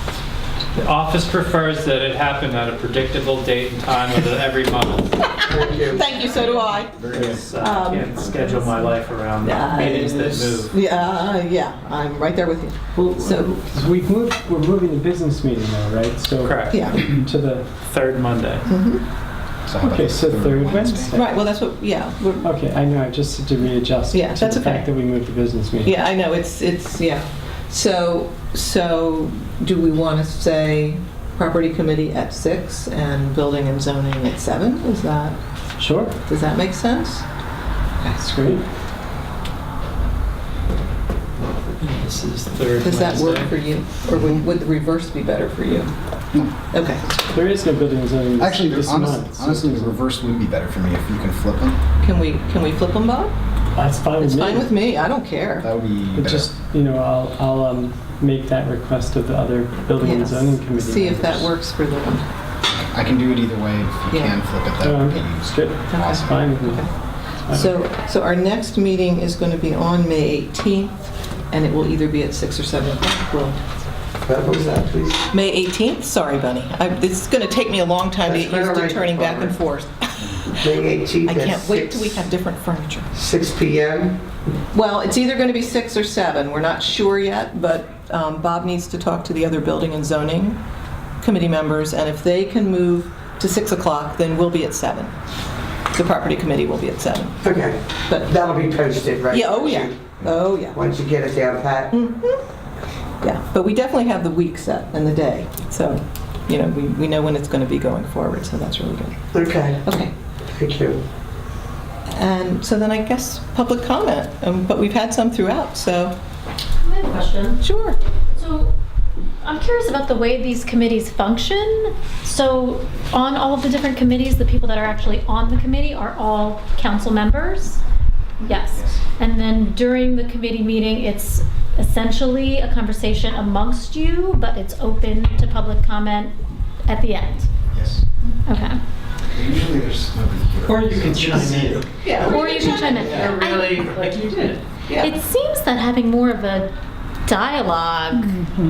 The office prefers that it happen at a predictable date and time of the- every month. Thank you, so do I. Because uh, Um, I can't schedule my life around meetings that move. Yeah, yeah, I'm right there with you. Well, So- so we've moved, we're moving the business meeting now, right? So Correct. Yeah. To the, Third Monday. so how about okay, so third Wednesday. Right, well, that's what, yeah, we're, Okay, I know, I just had to readjust. Yeah, that's To the okay. fact that we moved the business meeting. Yeah, I know, it's, it's, yeah. So, so do we want to say property committee at six and building and zoning at seven? Is that, Sure, does that make sense? that's great. This is third Does that work for Wednesday. you? Or would, would the reverse be better for you? Hmm. Okay, There is no building zoning this Actually, this honestly, month. so- honestly, the reverse would be better for me if you can flip them. can we, can we flip them, Bob? That's fine with It's me. Uh, fine with me, I don't care. That would be But better. just, you know, I'll, I'll um, make that request of the other building and Yes. zoning committee. See if that members. works for them. I can do it either way. If you Yeah. can flip it, that No, would I'm be straight, that's awesome. fine with me. Okay. I So, so our next meeting is going to be on May 18th, and it will either be at 6 or 7 o'clock. We'll- What was that, please? May 18th? Sorry, Bunny. I- This is going to take me a long time to get That's quite used all to right, turning back and forth. May 18th I at can't wait six- till we have different furniture. six PM? Well, it's either going to be 6 or 7. We're not sure yet, but um, Bob needs to talk to the other building and zoning committee members, and if they can move to 6 o'clock, then we'll be at 7. The property committee will be at 7. Okay, But, that'll be posted, right? yeah, oh yeah, oh yeah. Once you get it down pat? Yeah, but we definitely have the week set and the day, so, you know, we we know when it's going to be going forward, so that's really good. Okay, Okay. thank you. And Um, so then I guess public comment, um, but we've had some throughout, so. I have a question. Sure. So, I'm curious about the way these committees function. So, on all of the different committees, the people that are actually on the committee are all council members? Yes. And then during the committee meeting, it's essentially a conversation amongst you, but it's open to public comment at the end? Yes. Okay. Usually there's nobody here. Or you can chime in. Or you can chime in. I- like you did. It seems that having more of a dialog